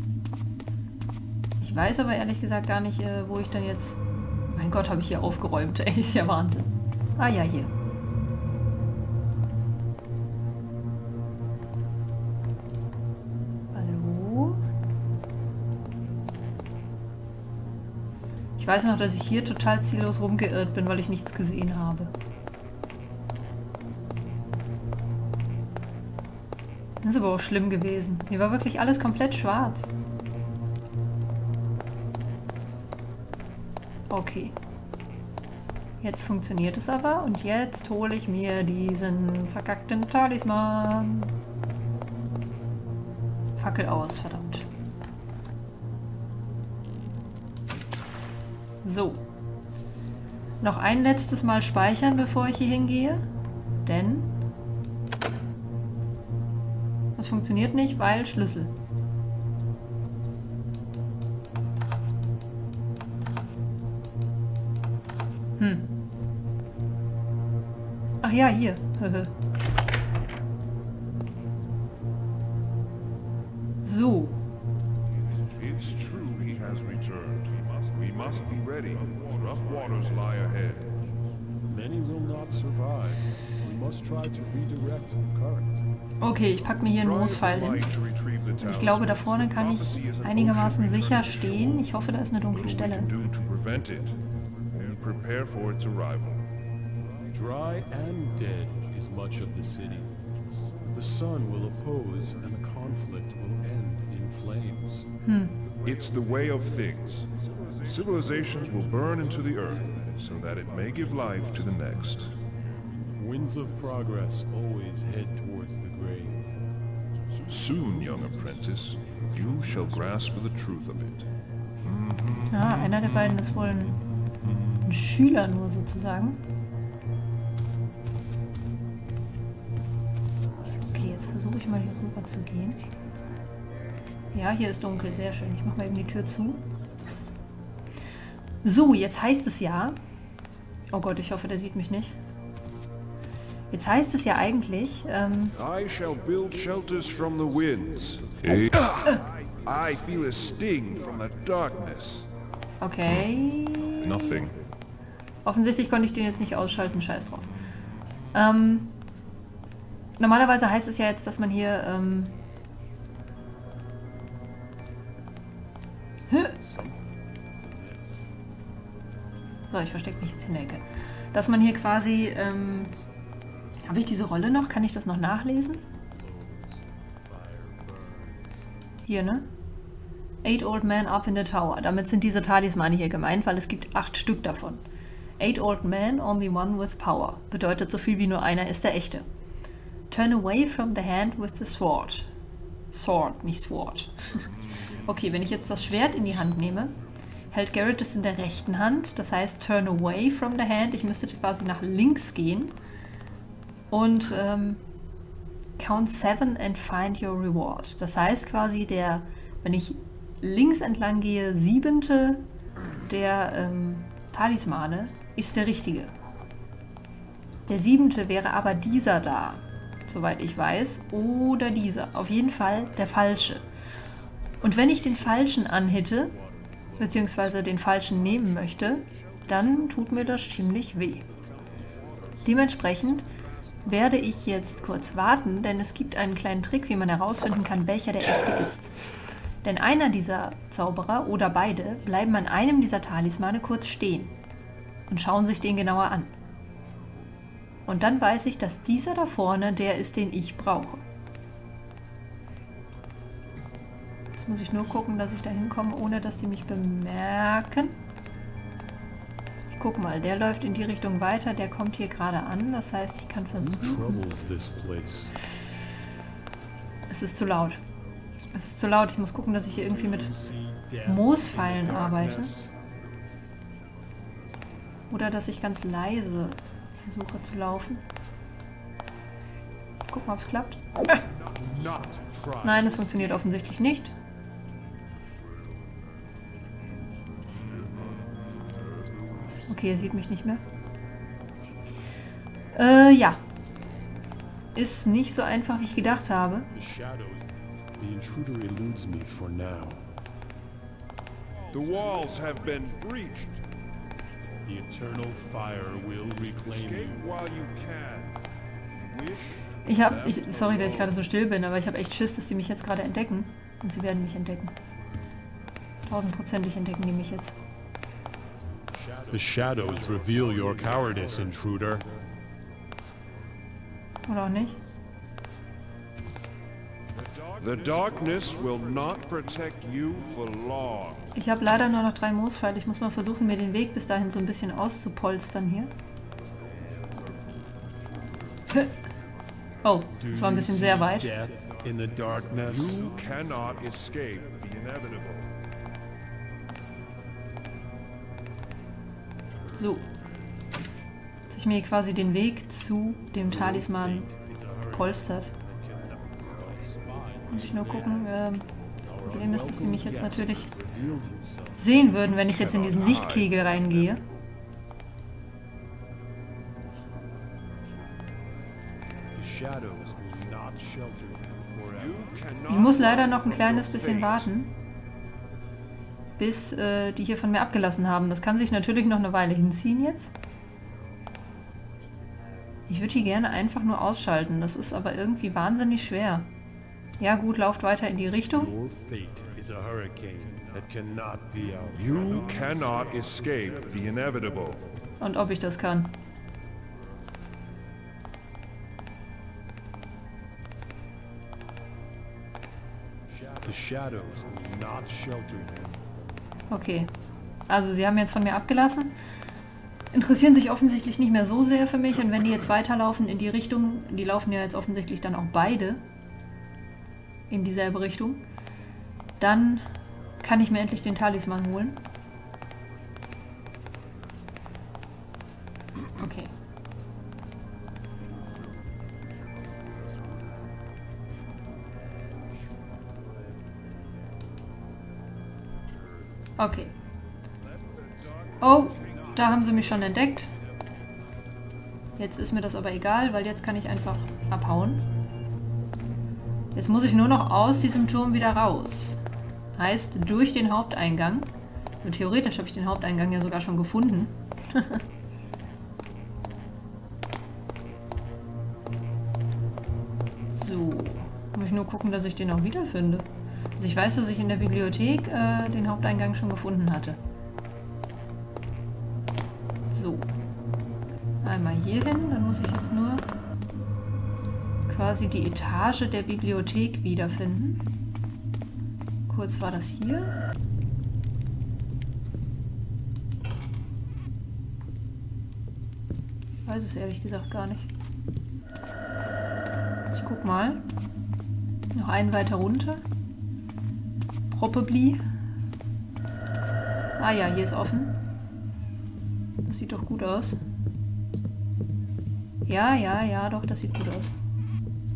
Ich weiß aber ehrlich gesagt gar nicht, äh, wo ich dann jetzt... Mein Gott, habe ich hier aufgeräumt. Ey, ist ja Wahnsinn. Ah ja, hier. Ich weiß noch, dass ich hier total ziellos rumgeirrt bin, weil ich nichts gesehen habe. Das ist aber auch schlimm gewesen. Hier war wirklich alles komplett schwarz. Okay. Jetzt funktioniert es aber und jetzt hole ich mir diesen verkackten Talisman. Fackel aus, verdammt. So. Noch ein letztes Mal speichern, bevor ich hier hingehe. Denn... Das funktioniert nicht, weil Schlüssel. Hm. Ach ja, hier. Okay, ich packe mir hier einen Moosfeil hin. Ich glaube, da vorne kann ich einigermaßen sicher stehen. Ich hoffe, da ist eine dunkle Stelle. Dry and dead is much of the city. The sun will oppose and the conflict will end in flames. It's the way of things. Civilizations will burn into the earth so that it may give life to the next. Winds of progress always head towards the grave. Soon, young apprentice, you shall grasp the truth of it. Ah, einer der beiden ist wohl ein, ein Schüler nur sozusagen. Okay, jetzt versuche ich mal hier rüber zu gehen. Ja, hier ist dunkel, sehr schön. Ich mache mal eben die Tür zu. So, jetzt heißt es ja... Oh Gott, ich hoffe, der sieht mich nicht. Jetzt heißt es ja eigentlich, ähm, I shall build shelters from the winds. I feel a sting from the darkness. okay. Nothing. Offensichtlich konnte ich den jetzt nicht ausschalten, scheiß drauf. Ähm, normalerweise heißt es ja jetzt, dass man hier, ähm? So, ich verstecke mich jetzt in der Ecke. Dass man hier quasi, ähm, habe ich diese Rolle noch? Kann ich das noch nachlesen? Hier, ne? Eight Old Men Up in the Tower. Damit sind diese Talismane hier gemeint, weil es gibt acht Stück davon. Eight Old Men, only one with power. Bedeutet so viel wie nur einer ist der echte. Turn away from the hand with the sword. Sword, nicht Sword. okay, wenn ich jetzt das Schwert in die Hand nehme, hält Garrett es in der rechten Hand. Das heißt, turn away from the hand. Ich müsste quasi nach links gehen. Und ähm, count seven and find your reward. Das heißt quasi, der, wenn ich links entlang gehe, siebente der ähm, Talismane ist der richtige. Der siebente wäre aber dieser da, soweit ich weiß, oder dieser. Auf jeden Fall der falsche. Und wenn ich den falschen anhitte, beziehungsweise den falschen nehmen möchte, dann tut mir das ziemlich weh. Dementsprechend werde ich jetzt kurz warten, denn es gibt einen kleinen Trick, wie man herausfinden kann, welcher der echte ist. Denn einer dieser Zauberer oder beide bleiben an einem dieser Talismane kurz stehen und schauen sich den genauer an. Und dann weiß ich, dass dieser da vorne der ist, den ich brauche. Jetzt muss ich nur gucken, dass ich da hinkomme, ohne dass die mich bemerken. Guck mal, der läuft in die Richtung weiter, der kommt hier gerade an. Das heißt, ich kann versuchen? Es ist zu laut. Es ist zu laut. Ich muss gucken, dass ich hier irgendwie mit Moospfeilen arbeite. Oder dass ich ganz leise versuche zu laufen. Gucken, ob es klappt. Nein, es funktioniert offensichtlich nicht. Okay, er sieht mich nicht mehr. Äh, ja. Ist nicht so einfach, wie ich gedacht habe. The intruder eludes me for now. The walls have been breached. The eternal fire will reclaim you. while you can. Ich hab, ich, sorry, dass ich gerade so still bin, aber ich habe echt Schiss, dass die mich jetzt gerade entdecken. Und sie werden mich entdecken. Tausendprozentig entdecken die mich jetzt. The shadows reveal your cowardice, intruder. Oder auch nicht? The darkness will not protect you for long. Ich habe leider nur noch drei Moospfeile. Ich muss mal versuchen, mir den Weg bis dahin so ein bisschen auszupolstern hier. Oh, das war ein bisschen sehr weit. Death in the darkness. You cannot escape the inevitable. So. Dass ich mir quasi den Weg zu dem Talisman polstert. Muss ich nur gucken. Ähm, das Problem ist, dass sie mich jetzt natürlich sehen würden, wenn ich jetzt in diesen Lichtkegel reingehe. Ich muss leider noch ein kleines bisschen warten, bis äh, die hier von mir abgelassen haben. Das kann sich natürlich noch eine Weile hinziehen jetzt. Ich würde die gerne einfach nur ausschalten. Das ist aber irgendwie wahnsinnig schwer. Ja gut, lauft weiter in die Richtung. Your fate is a hurricane that cannot be outrun. You cannot escape the inevitable. Und ob ich das kann. The shadows will not shelter you. Okay. Also sie haben jetzt von mir abgelassen. Interessieren sich offensichtlich nicht mehr so sehr für mich. Und wenn die jetzt weiterlaufen in die Richtung, die laufen ja jetzt offensichtlich dann auch beide in dieselbe Richtung, dann kann ich mir endlich den Talisman holen. Okay. Oh, da haben sie mich schon entdeckt. Jetzt ist mir das aber egal, weil jetzt kann ich einfach abhauen. Jetzt muss ich nur noch aus diesem Turm wieder raus. Heißt, durch den Haupteingang. Und theoretisch habe ich den Haupteingang ja sogar schon gefunden. so. Muss ich nur gucken, dass ich den auch wiederfinde. Also ich weiß, dass ich in der Bibliothek äh, den Haupteingang schon gefunden hatte. So. Einmal hier hin, dann muss ich jetzt nur quasi die Etage der Bibliothek wiederfinden. Kurz war das hier. Ich weiß es ehrlich gesagt gar nicht. Ich guck mal. Noch einen weiter runter. Probably. Ah ja, hier ist offen. Das sieht doch gut aus. Ja, ja, ja, doch, das sieht gut aus.